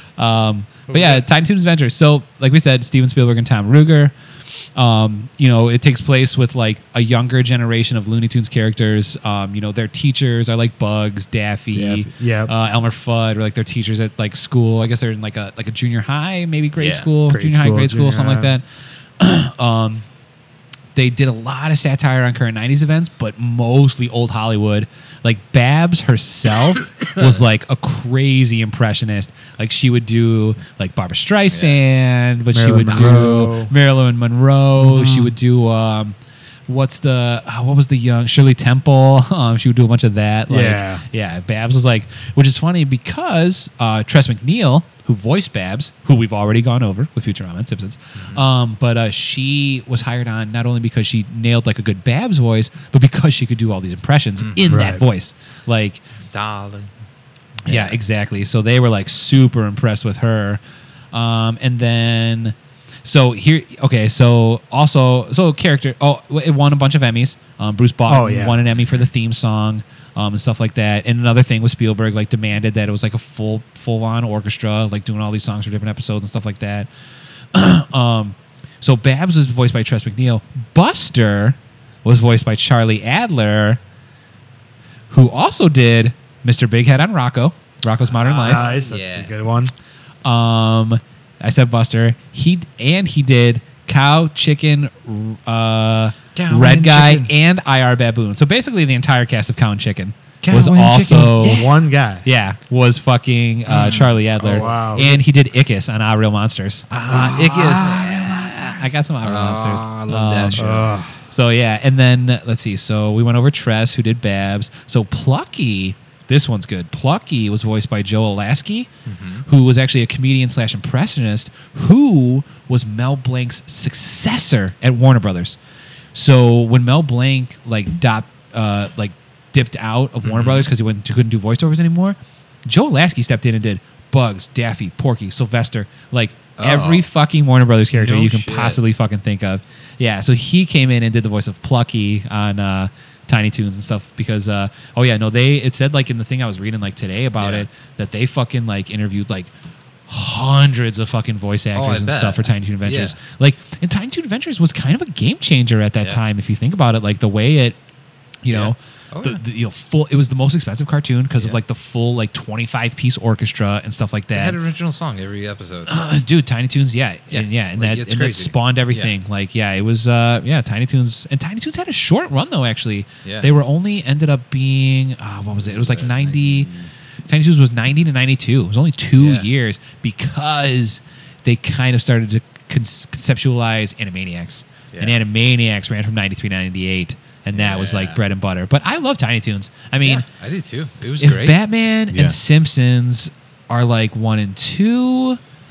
Um, but yeah, Tiny Toons Adventure. So, like we said, Steven Spielberg and Tom Ruger. Um, you know, it takes place with like a younger generation of Looney Tunes characters. Um, you know, their teachers are like Bugs, Daffy, Daffy, yep. uh, Elmer Fudd, or like their teachers at like school. I guess they're in like a like a junior high, maybe grade Yeah. school, Grade junior high, school, grade junior school, something like high. that. um, They did a lot of satire on current 90s events, but mostly old Hollywood. Like Babs herself was like a crazy impressionist. Like she would do like Barbara Streisand, but she Marilyn would Monroe. Mm-hmm. do Marilyn Monroe. She would do um, what's the uh, what was the young Shirley Temple? Um, she would do a bunch of that. Like, Yeah. yeah. Babs was like, which is funny because uh, Tress McNeil, who voiced Babs, who we've already gone over with Futurama and Simpsons, um, but uh, she was hired on not only because she nailed like a good Babs voice, but because she could do all these impressions in Right. that voice, like. Darling. Yeah, exactly. So they were like super impressed with her. Um, and then, so here, okay, so also, so character, oh, it won a bunch of Emmys. Um, Bruce Boughton Oh, yeah. won an Emmy for the theme song um, and stuff like that. And another thing was Spielberg like demanded that it was like a full, full on orchestra, like doing all these songs for different episodes and stuff like that. So Babs was voiced by Tress McNeil. Buster was voiced by Charlie Adler, who also did Mr. Big Head on Rocco, Rocco's Modern Ah, Life. Nice. That's Yeah. a good one. Um, I said Buster. He and he did Cow, Chicken, uh, Cow Red and Guy, Chicken. and IR Baboon. So basically, the entire cast of Cow and Chicken Cow was and also Chicken, Mm. One guy. Oh. yeah was fucking uh, Charlie Adler. Oh, wow. And he did Ickis on Ah Real Monsters. Ah, Ickis. I got some Ah Real Monsters. Ah, I love that Um, show. Ugh. So yeah, and then uh, let's see. So we went over Tress, who did Babs. So Plucky, this one's good. Plucky was voiced by Joe Alasky, who was actually a comedian slash impressionist, who was Mel Blanc's successor at Warner Brothers. So when Mel Blanc like dop, uh, like dipped out of Warner Brothers because he wouldn't, couldn't do voiceovers anymore, Joe Alasky stepped in and did Bugs, Daffy, Porky, Sylvester, like every fucking Warner Brothers character No you can shit. possibly possibly fucking think of. Yeah, so he came in and did the voice of Plucky on uh, Tiny Toons and stuff because uh, oh yeah, no, they it said like in the thing I was reading like today about Yeah. it that they fucking like interviewed like hundreds of fucking voice actors and Oh, bet. stuff for Tiny Toon Adventures. Yeah. Like and Tiny Toon Adventures was kind of a game changer at that Yeah. time if you think about it. Like the way it, you know. Oh, the, yeah. the, you know, full. It was the most expensive cartoon because of Yeah. like the full like twenty five piece orchestra and stuff like They that had original song every episode. Uh, dude tiny toons yeah yeah and, yeah, and Like, that it's and that crazy. spawned everything Yeah. like yeah it was uh yeah tiny toons and tiny toons had a short run though actually Yeah. they were only ended up being uh, what was it it was like Uh, 90 tiny toons was 90 to 92 it was only two Yeah. years because they kind of started to con- conceptualize animaniacs and Yeah. animaniacs ran from 93 to 98 and that was like Yeah. bread and butter but i love tiny toons i mean Yeah, I did too. It was if great. batman Yeah. and simpsons are like one and two